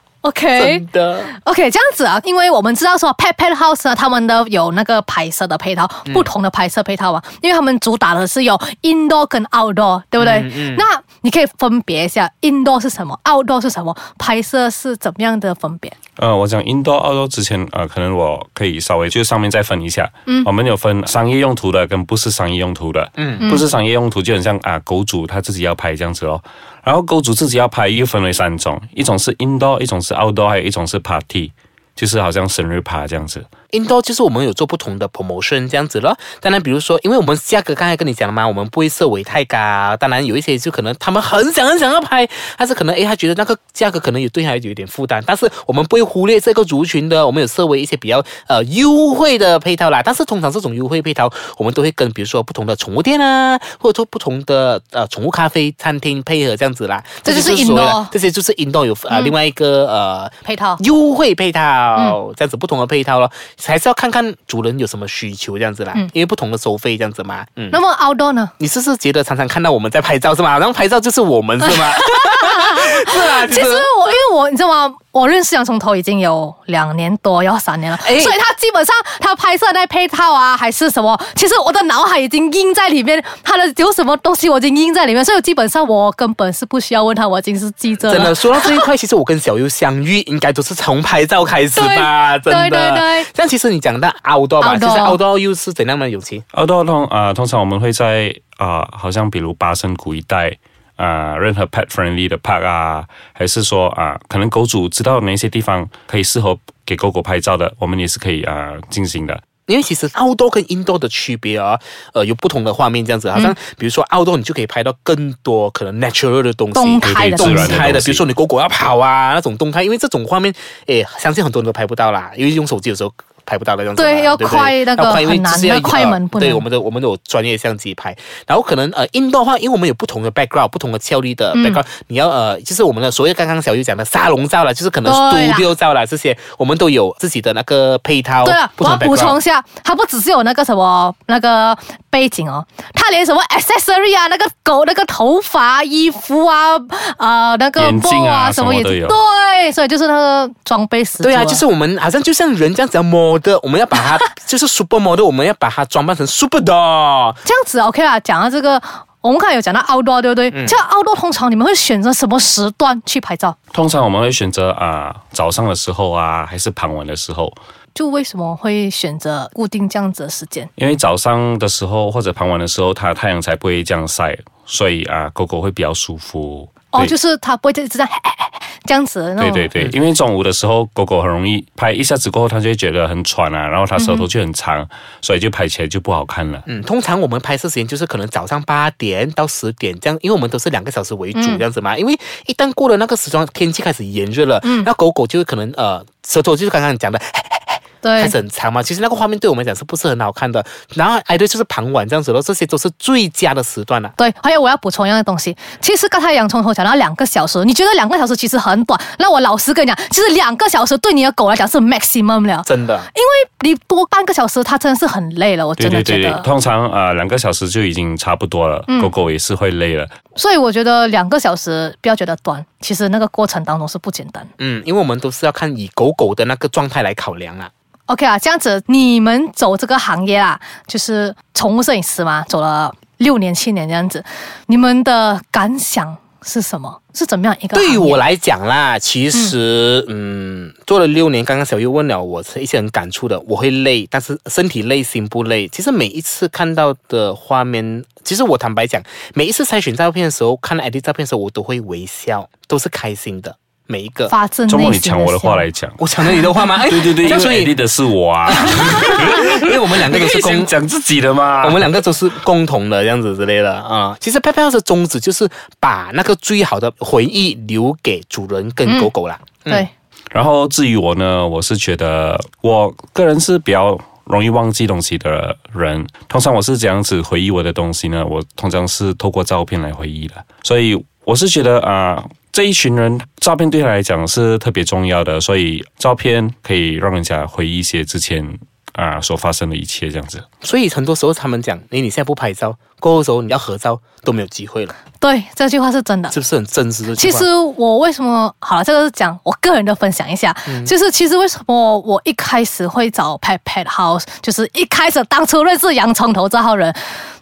OK 真。的， OK，这样子啊，因为我们知道说 Pet Pet House 呢，他们的有那个拍摄的配套，不同的拍摄配套啊，因为他们主打的是有 indoor 跟 outdoor，对不对？那你可以分别一下 indoor 是什么，outdoor 是什么，拍摄是怎么样的分别？呃，我讲 indoor、outdoor 之前，呃，可能我可以稍微就上面再分一下。嗯，我们有分商业用途的跟不是商业用途的。嗯，不是商业用途就很像啊、狗主他自己要拍这样子哦。然后狗主自己要拍又分为三种，一种是 indoor，一种是 outdoor，还有一种是 party，就是好像生日趴这样子。 indoor 就是我们有做不同的 promotion 这样子咯。当然，比如说，因为我们价格刚才跟你讲了嘛，我们不会设为太高。当然，有一些就可能他们很想很想要拍，但是可能诶，他觉得那个价格可能有对他有一点负担。但是我们不会忽略这个族群的，我们有设为一些比较呃优惠的配套啦。但是通常这种优惠配套，我们都会跟比如说不同的宠物店啊，或者说不同的呃宠物咖啡餐厅配合这样子啦。这就是所谓的 indoor 这些就是 indoor 有呃、另外一个呃配套优惠配套，嗯这样子不同的配套咯，还是要看看主人有什么需求这样子啦，因为不同的收费这样子嘛。嗯，嗯那么 outdoor 呢？你是不是觉得常常看到我们在拍照是吗？然后拍照就是我们是 吗？是啊，其实我因为我你知道吗？我认识洋葱头已经有两年多，要三年了，哎所以他基本上他拍摄那配套啊，还是什么，其实我的脑海已经印在里面，他的有什么东西我已经印在里面，所以基本上我根本是不需要问他，我已经是记着了。真的说到这一块，其实我跟小优相遇，应该都是从拍照开始吧，对对真的。对对但其实你讲到 outdoor 吧， outdoor 其实 outdoor 又是怎样的勇气？ outdoor 通啊、通常我们会在啊、好像比如巴生谷一带啊、任何 pet friendly 的 park 啊，还是说啊、可能狗主知道哪些地方可以适合给狗狗拍照的，我们也是可以啊、进行的。因为其实嗯 outdoor 跟 indoor 的区别啊，呃，有不同的画面这样子，好嗯像比如说 outdoor 你就可以拍到更多可能 natural 的东西，动态的动东西态自然的的，东西比如说你狗狗要跑啊那种动态，因为这种画面，诶，相信很多人都拍不到啦，因为用手机有时候。拍不到的这样子嘛，对要不快那个要快因为很难就是要那快门呃不对能我们的我们有专业相机拍，然后可能呃 indoor 的话，因为我们有不同的 background，不同的效率的嗯 background，、你要呃就是我们的所谓刚刚小玉讲的沙龙照啦，就是可能对啦 studio 照啦这些，我们都有自己的那个配套，对了，不我同要的补 background 充一下，它不只是有那个什么那个背景哦，它连什么 accessory 啊，那个狗那个头发、衣服啊，呃，那个眼镜 ball 啊什么也什么都有对，所以就是那个装备十足了。对啊，就是我们好像就像人这样子要 model，我们要把它 就是 super model，我们要把它装扮成 super doll。这样子 OK 啦。讲到这个，我们刚才有讲到 outdoor，对不嗯对？这、outdoor 通常你们会选择什么时段去拍照？通常我们会选择啊、早上的时候啊，还是傍晚的时候，就为什么会选择固定这样子的时间？因为早上的时候或者傍晚的时候，它太阳才不会这样晒，所以啊、狗狗会比较舒服。哦，对就是它不会一直这样嘿嘿嘿 这样子的那对种。对对，因为中午的时候狗狗很容易拍一下子过后，它就会觉得很喘啊，然后它舌头就很长，嗯所以就拍起来就不好看了。嗯，通常我们拍摄时间就是可能早上八点到十点这样，因为我们都是两个小时为主嗯这样子嘛。因为一旦过了那个时段，天气开始炎热了，嗯那狗狗就可能呃舌头就是刚刚你讲的 对开始很长嘛。其实那个画面对我们讲是不是很好看的？然后哎对，就是傍晚这样子咯，这些都是最佳的时段了、啊对，还有我要补充一样的东西，其实刚才洋葱头讲到两个小时，你觉得两个小时其实很短，那我老实跟你讲，其实两个小时对你的狗来讲是 maximum 了，真的。因为你多半个小时它真的是很累了，我对真的对嗯对觉对得。，通常呃两个小时就已经差不多了，狗狗也是会累了。所以我觉得两个小时不要觉得短，其实那个过程当中是不简单。嗯，因为我们都是要看以狗狗的那个状态来考量啦。 OK 啊，这样子你们走这个行业啊，就是宠物摄影师嘛，走了六年七年这样子，你们的感想是什么？是怎么样一个？对于我，来讲啦，其实嗯做了六年，刚刚小优问了我是一些很感触的，我会累，但是身体累心不累。其实每一次看到的画面，其实我坦白讲，每一次筛选照片的时候，看 ID 照片的时候，我都会微笑，都是开心的，每一个。发自内周心末的你抢我的话笑来讲，我抢了你的话 吗？哎对对对，这因样所为以 edit 的是我 啊，因为我们两个你都可 是以公先讲自己的嘛。我们两个都是共同的这样子之类的啊、其实 p e p 的宗旨就是把那个最好的回忆留给主人跟狗狗啦。嗯对。然后至于我呢，我是觉得我个人是比较容易忘记东西的人。通常我是这样子回忆我的东西呢，我通常是透过照片来回忆的。所以我是觉得啊、这一群人照片对他来讲是特别重要的，所以照片可以让人家回忆一些之前啊、所发生的一切这样子。所以很多时候他们讲，你你现在不拍照，过后的时候你要合照都没有机会了，对，这句话是真的。是不是很真实的？其实我为什么好了，这个是讲我个人的分享一下，嗯就是其实为什么我一开始会找 Pet Pet House，就是一开始当初认识洋葱头这号人，